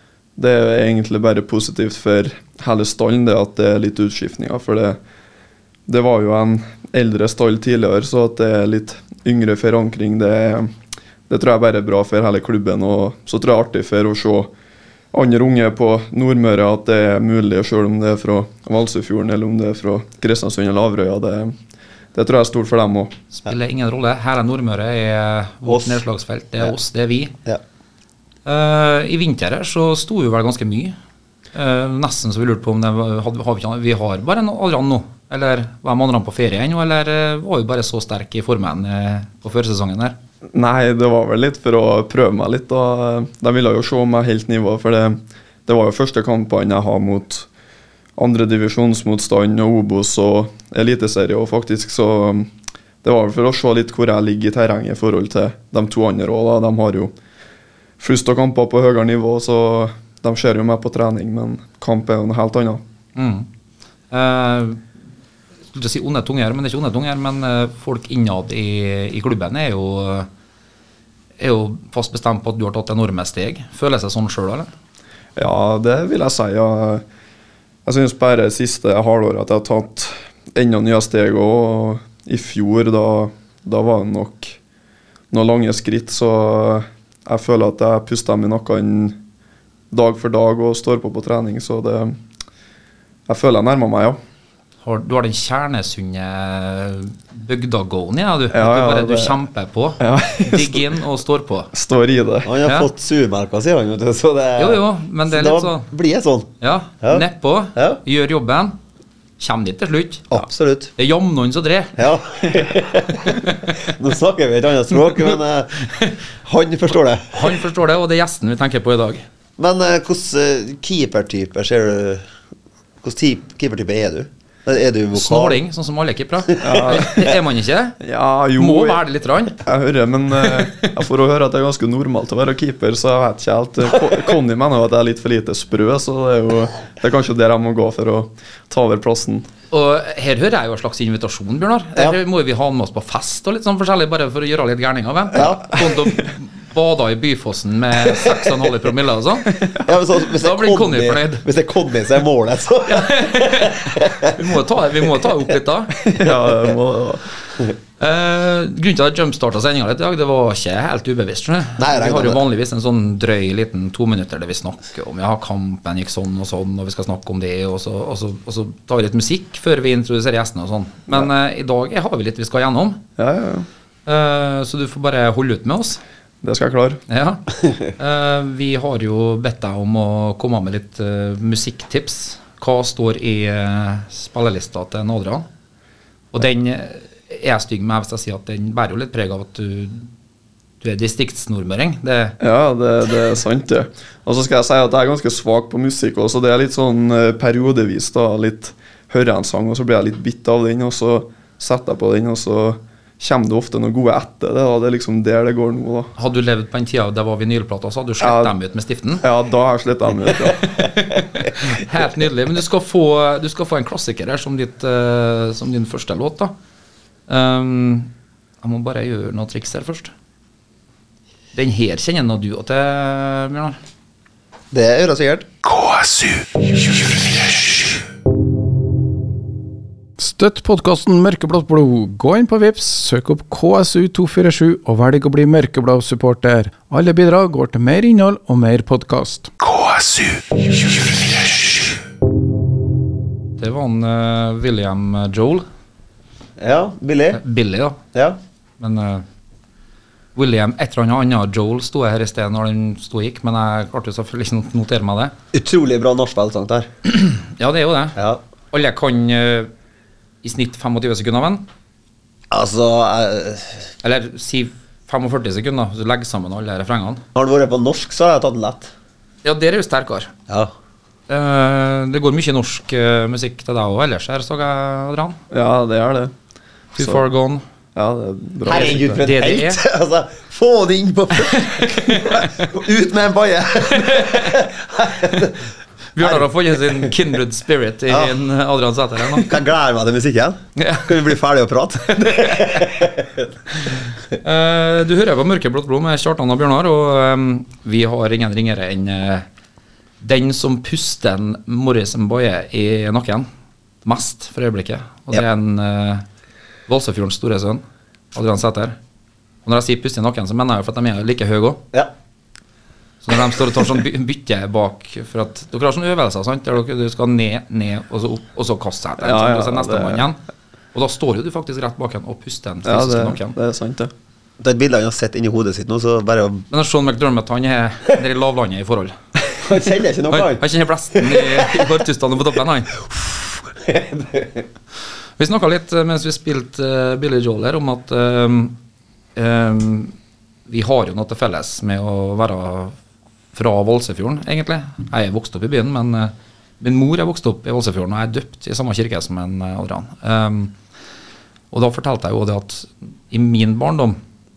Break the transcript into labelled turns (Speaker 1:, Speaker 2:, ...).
Speaker 1: det er jo egentlig bare positivt for hele stallen det at det er litt utskiftninger. For det, det var jo en eldre stall tidligere, så at det er litt yngre forankring, det, det tror jeg bare er bra for hele klubben. Og så tror jeg det er artig for å se andre unge på Nordmøre at det er mulig, selv om det er fra Valsøyfjorden eller om det er fra Kristiansund eller Averøya. Det, det tror jeg er stort for dem òg.
Speaker 2: Spiller ingen rolle. Her er Nordmøre, er vårt
Speaker 3: Oss.
Speaker 2: nedslagsfelt. Det er
Speaker 3: Ja.
Speaker 2: oss, det er vi.
Speaker 3: Ja.
Speaker 2: Eh, I vinter her så sto vi vel ganske mye. Eh, nesten så vi lurte på om det var, hadde, har vi, ikke- vi har bare en Adrian nå. Eller var de andre på ferie ennå, eller eh, var vi bare så sterke i formen eh, på førsesongen her?
Speaker 1: Nei, det var vel litt for å prøve meg litt. Da. De ville jo se om jeg helt nivå, for det, det var jo første kampene jeg har mot andredivisjonsmotstand og Obos og eliteserie, og faktisk så um, Det var vel for å se litt hvor jeg ligger i terrenget i forhold til de to andre òg, da. De har jo flust av kamper på høyere nivå, så de ser jo meg på trening, men kamp er jo noe helt annet.
Speaker 2: Mm. Eh, skulle til å si onde tunger, men det er ikke onde tunger. Men eh, folk innad i, i klubben er jo, er jo fast bestemt på at du har tatt enorme steg. Føler seg sånn sjøl, eller?
Speaker 1: Ja, det vil jeg si. Ja. Jeg synes bare det siste halvåret at jeg har tatt enda nye steg. Og i fjor, da, da var det nok noen lange skritt, så jeg føler at jeg puster dem i nakken dag for dag og står på på trening, så det Jeg føler jeg nærmer meg, ja.
Speaker 2: Har, du har den kjernesunne bygda-goen i deg, du.
Speaker 1: Ja, ja,
Speaker 2: du, bare, du
Speaker 1: det-
Speaker 2: kjemper på.
Speaker 1: Ja.
Speaker 2: Digger inn og står på.
Speaker 1: Står i det.
Speaker 3: Han har
Speaker 2: Ja.
Speaker 3: fått surmerker, sier han. Vet du, så det,
Speaker 2: Jo, jo, men det er
Speaker 3: så
Speaker 2: litt
Speaker 3: da
Speaker 2: sånn.
Speaker 3: blir det sånn.
Speaker 2: Ja,
Speaker 3: Ja.
Speaker 2: nedpå.
Speaker 3: Ja.
Speaker 2: Gjør jobben. Kjem dit til slutt.
Speaker 3: Absolutt.
Speaker 2: Det er jamnåen som drar.
Speaker 3: Ja. Nå snakker vi et annet språk, men eh, han forstår det. eh,
Speaker 2: Han forstår det, og det er gjesten vi tenker på i dag.
Speaker 3: Men hvilken keepertype ser du Hvilken keepertype er du? Er du vokal?
Speaker 2: Snåling, sånn som alle keepere. Er man ikke det?
Speaker 1: Ja, jo
Speaker 2: Må være det litt. Rann.
Speaker 1: Jeg hører, men eh, jeg får også høre at det er ganske normalt å være keeper, så jeg vet ikke helt. Eh, Ko- Conny mener jo at jeg er litt for lite sprø, så det er jo det er kanskje der jeg må gå for å ta over plassen.
Speaker 2: Og her hører jeg jo en slags invitasjon, Bjørnar.
Speaker 3: Ja.
Speaker 2: Her må vi ha han med oss på fest og litt sånn forskjellig, bare for å gjøre litt gærninger Sånn av hvem.
Speaker 3: Ja.
Speaker 2: Kom til å bada i Byfossen med 6,5 i promille og sånn.
Speaker 3: Ja, men så, hvis
Speaker 2: Da
Speaker 3: det er
Speaker 2: blir Conny fornøyd.
Speaker 3: Hvis det er Conny som er målet, så
Speaker 2: Vi må ta, vi må ta opp litt da.
Speaker 1: Ja, jeg må,
Speaker 2: Eh, grunnen til at jeg jumpstarta sendinga litt i dag, det var ikke helt ubevisst. skjønner du.
Speaker 3: Nei, jeg
Speaker 2: vi har
Speaker 3: regner
Speaker 2: jo
Speaker 3: med det.
Speaker 2: vanligvis en sånn drøy liten tominutter der vi snakker om ja, kampen gikk sånn og sånn, og vi skal snakke om det, og så, og så, og så tar vi litt musikk før vi introduserer gjestene og sånn. Men eh, i dag har vi litt vi skal gjennom,
Speaker 1: ja, ja, ja.
Speaker 2: eh, så du får bare holde ut med oss.
Speaker 1: Det skal jeg klare.
Speaker 2: Ja. Eh, vi har jo bedt deg om å komme med litt eh, musikktips. Hva står i eh, spillelista til Nadran? Og den eh, er jeg stygg med hvis jeg sier at den bærer jo litt preg av at du, du er distriktsnordmøring. Det,
Speaker 1: Ja, det, det er sant, det. Og så skal jeg si at jeg er ganske svak på musikk også. Det er litt sånn eh, periodevis, da. Litt hører jeg en sang, og så blir jeg litt bitt av den, og så setter jeg på den, og så kommer det ofte noe gode etter det. Da. Det er liksom der det går nå, da.
Speaker 2: hadde du levd på den tida det var vinylplater, så hadde du
Speaker 1: Ja.
Speaker 2: slett dem ut med stiften.
Speaker 1: Ja, da har jeg sletta dem ut, ja.
Speaker 2: Helt nydelig. Men du skal få, du skal få en klassiker her som, ditt, eh, som din første låt. da. Ehm, jeg må bare gjøre noe triks her først. Den her kjenner nå du at jeg Bjørnar.
Speaker 3: Det gjør jeg sikkert.
Speaker 4: KSU.
Speaker 5: Støtt podkasten Mørkeblått blod. Gå inn på Vips, søk opp KSU247 og velg å bli mørkeblå supporter. Alle bidrag går til mer innhold og mer podkast.
Speaker 4: KSU.
Speaker 2: Det var han eh, William Joel.
Speaker 3: Ja, billig.
Speaker 2: Billy, da.
Speaker 3: Ja.
Speaker 2: Men eh, William et eller annet annet Joel sto jeg her i sted når den sto og gikk, men jeg klarte jo selvfølgelig ikke å notere meg det.
Speaker 3: Utrolig bra nachspiel-sang der.
Speaker 2: Ja, det er jo det.
Speaker 3: Ja.
Speaker 2: Alle kan eh, i snitt 25 sekunder av den.
Speaker 3: Altså jeg,
Speaker 2: Eller si 45 sekunder, så legg sammen alle refrengene.
Speaker 3: Har den vært på norsk, så har jeg tatt den lett.
Speaker 2: Ja, der er jo sterkere.
Speaker 3: Ja.
Speaker 2: Eh, det går mye norsk eh, musikk til deg òg ellers her, så jeg, Adrian.
Speaker 1: Ja, det er det.
Speaker 2: Too
Speaker 1: Så-
Speaker 2: Far Gone.
Speaker 1: Ja, det er bra.
Speaker 3: Herregud, for
Speaker 2: Det
Speaker 3: en
Speaker 2: det er.
Speaker 3: helt! Altså, få det inn på Ut med en baie!
Speaker 2: Bjørnar har funnet sin kindred spirit i
Speaker 3: Ja.
Speaker 2: en eh, Adrian Sæter her nå.
Speaker 3: Kan jeg glede meg til musikken?
Speaker 2: Ja.
Speaker 3: Kan vi bli ferdige å prate?
Speaker 2: Eh, du hører på Mørkeblått blod med Kjartan og Bjørnar, og ehm, vi har ingen ringere enn eh, den som puster en Morris Mboye i nakken mest for øyeblikket. Og det er en uh, Valsøfjordens store sønn, Adrian Sæter. Og når jeg sier puste i nakken, så mener jeg jo for at de er like høye òg.
Speaker 3: Ja.
Speaker 2: Så når de står og tar sånn by bytte bak For at dere har sånne øvelser sant? der dere du skal ned, ned, og så opp, og så kaste seg etter.
Speaker 1: Ja,
Speaker 2: sant?
Speaker 1: ja,
Speaker 2: og så er neste
Speaker 1: det-
Speaker 2: mann igjen. Og da står jo du faktisk rett bak han og puster en
Speaker 1: Ja,
Speaker 2: fysisk
Speaker 1: det,
Speaker 2: i nakken.
Speaker 1: det er sant, det.
Speaker 3: Det er et bilde han har sett inni hodet sitt nå, så bare å-
Speaker 2: Men Sean McDermott han er nede i lavlandet i forhold.
Speaker 3: Han kjenner ikke noe,
Speaker 2: Han,
Speaker 3: han.
Speaker 2: han kjenner blesten i, i Bartusdalen på toppen. han Vi snakka litt eh, mens vi spilte eh, Billy Joel her, om at eh, eh, vi har jo noe til felles med å være fra Valsefjorden, egentlig. Jeg er vokst opp i byen, men eh, min mor er vokst opp i Valsefjorden, og jeg er døpt i samme kirke som en eh, Adrian. Um, og da fortalte jeg jo det at i min barndom